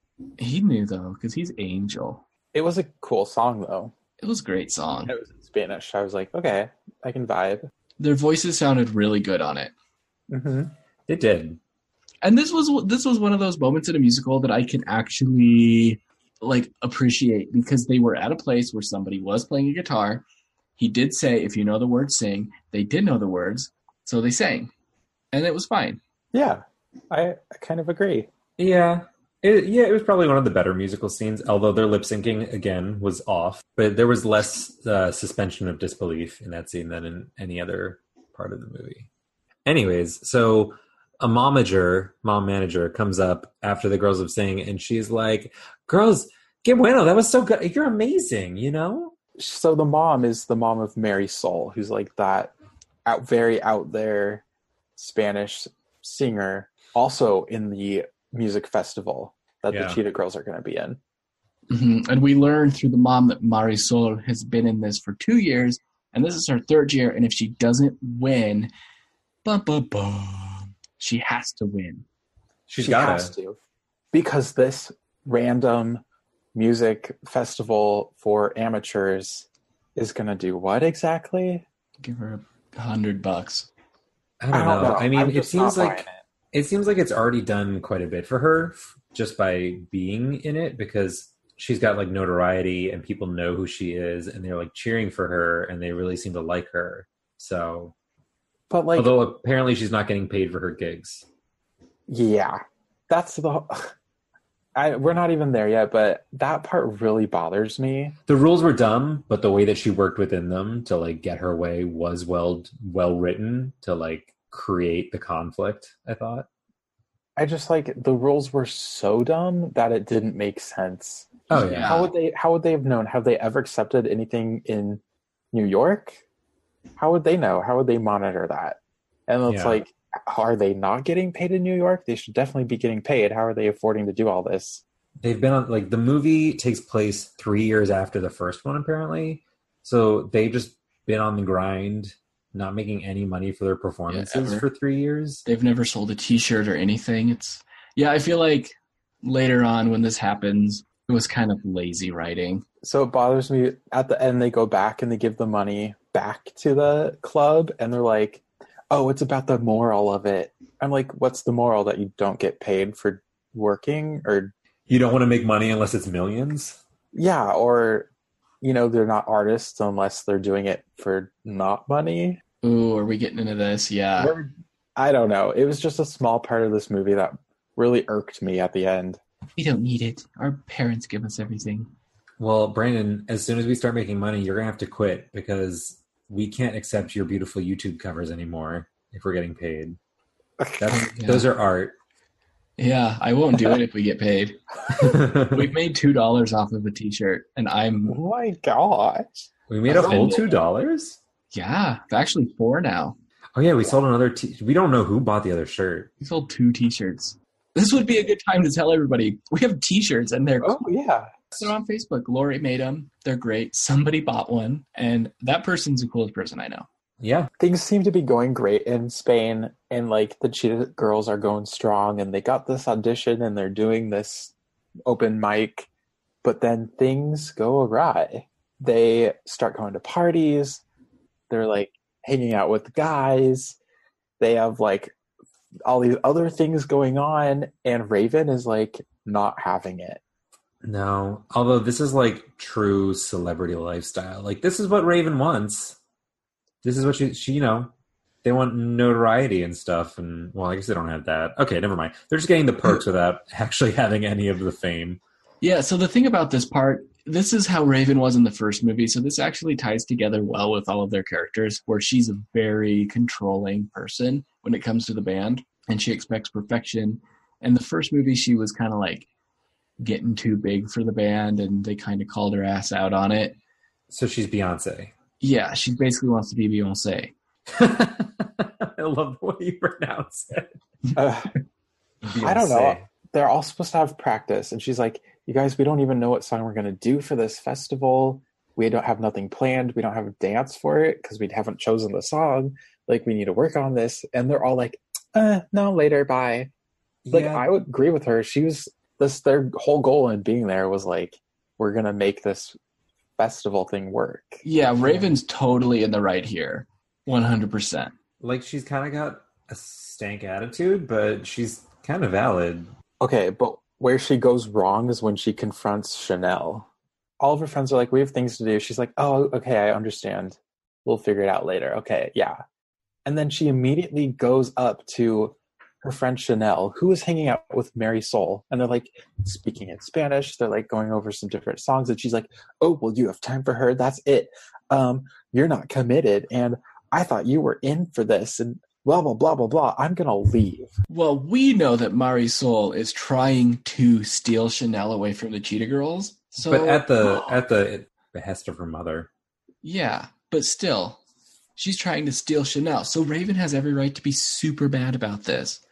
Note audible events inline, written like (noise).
He knew though, because he's angel. it was a cool song though It was a great song. it was in Spanish. I was like, okay, I can vibe. Their voices sounded really good on it. Mm-hmm. It did. And this was this was one of those moments in a musical that I can actually like appreciate because they were at a place where somebody was playing a guitar. He did say, "If you know the words, sing." They did know the words, so they sang, and it was fine. Yeah, I, I kind of agree. Yeah. It, yeah, it was probably one of the better musical scenes, although their lip syncing again was off. But there was less uh, suspension of disbelief in that scene than in any other part of the movie. Anyways, so a momager, mom manager, comes up after the girls have sang, and she's like, "Girls, que bueno, that was so good. You're amazing. You know, So the mom is the mom of Mary Soul, who's like that out very out there Spanish singer, also in the music festival that Yeah. the Cheetah Girls are going to be in. Mhm. And we learn through the mom that Marisol has been in this for two years, and this is her third year. And if she doesn't win, bum, bum, bum, she has to win. she's she got has it. to because this random music festival for amateurs is going to do what exactly? Give her a hundred bucks. I don't, know. I mean, I'm it just not seems like buying it. it seems like it's already done quite a bit for her f- just by being in it because she's got like notoriety and people know who she is and they're like cheering for her and they really seem to like her. So, but like although apparently she's not getting paid for her gigs. yeah that's the (sighs) I, we're not even there yet but that part really bothers me The rules were dumb, but the way that she worked within them to like get her way was well well written to like create the conflict, I thought. i just like the rules were so dumb that it didn't make sense Oh Yeah. yeah. how would they how would they have known have they ever accepted anything in new york how would they know how would they monitor that and it's Yeah. like are they not getting paid in new york they should definitely be getting paid how are they affording to do all this they've been on like the movie takes place three years after the first one apparently so they've just been on the grind not making any money for their performances ever. for three years They've never sold a T-shirt or anything. It's yeah. I feel like later on when this happens, it was kind of lazy writing. so it bothers me at the end they go back and they give the money back to the club and they're like oh it's about the moral of it i'm like what's the moral that you don't get paid for working or you don't want to make money unless it's millions yeah or you know they're not artists unless they're doing it for not money Ooh, are we getting into this? Yeah. Or- i don't know it was just a small part of this movie that really irked me at the end We don't need it. Our parents give us everything. well brandon as soon as we start making money you're gonna have to quit because we can't accept your beautiful youtube covers anymore if we're getting paid That's, Yeah. those are (laughs) art Yeah, I won't do it if we get paid. We've we made two dollars off of a T-shirt, and I'm (laughs) oh my gosh made a whole two dollars yeah, actually four now. oh yeah we sold another t- we don't know who bought the other shirt We sold two T-shirts. This would be a good time to tell everybody we have T-shirts, and they're oh yeah they're on Facebook. Lori made them. They're great. Somebody bought one, and that person's the coolest person I know. Yeah. things seem to be going great in Spain, and like the Cheetah girls are going strong, and they got this audition and they're doing this open mic, but then things go awry. They start going to parties, they're like hanging out with guys, they have like all these other things going on, and Raven is like not having it. No. Although this is like true celebrity lifestyle. Like this is what Raven wants. This is what she she you know, they want notoriety and stuff and well, I guess they don't have that. Okay, never mind. They're just getting the (laughs) perks without actually having any of the fame. Yeah. So the thing about this part, this is how Raven was in the first movie. So this actually ties together well with all of their characters, where she's a very controlling person when it comes to the band, and she expects perfection. And the first movie, she was kind of like getting too big for the band, and they kind of called her ass out on it. So she's Beyonce. (laughs) Yeah, she basically wants to be Beyonce. I love the way you pronounce it. Ugh. I don't know. Beyonce. they're all supposed to have practice and she's like you guys we don't even know what song we're going to do for this festival we don't have nothing planned we don't have a dance for it because we haven't chosen the song like we need to work on this and they're all like uh no later bye like yeah, i would agree with her she was this their whole goal in being there was like we're going to make this festival thing work Yeah, Raven's totally in the right here, one hundred percent. like she's kind of got a stank attitude, but she's kind of valid. Okay, but where she goes wrong is when she confronts Chanel. All of her friends are like, "We have things to do." She's like, "Oh, okay, I understand. We'll figure it out later." Okay, yeah. And then she immediately goes up to her friend Chanel, who was hanging out with Mary Soul, and they're like speaking in Spanish. They're like going over some different songs, and she's like, "Oh, well, you have time for her. That's it. Um, you're not committed." And I thought you were in for this, and blah blah blah blah blah. I'm gonna leave. Well, we know that Marisol is trying to steal Chanel away from the Cheetah Girls. So, but (gasps) at (gasps) the at the behest of her mother. yeah, but still, she's trying to steal Chanel. So Raven has every right to be super bad about this.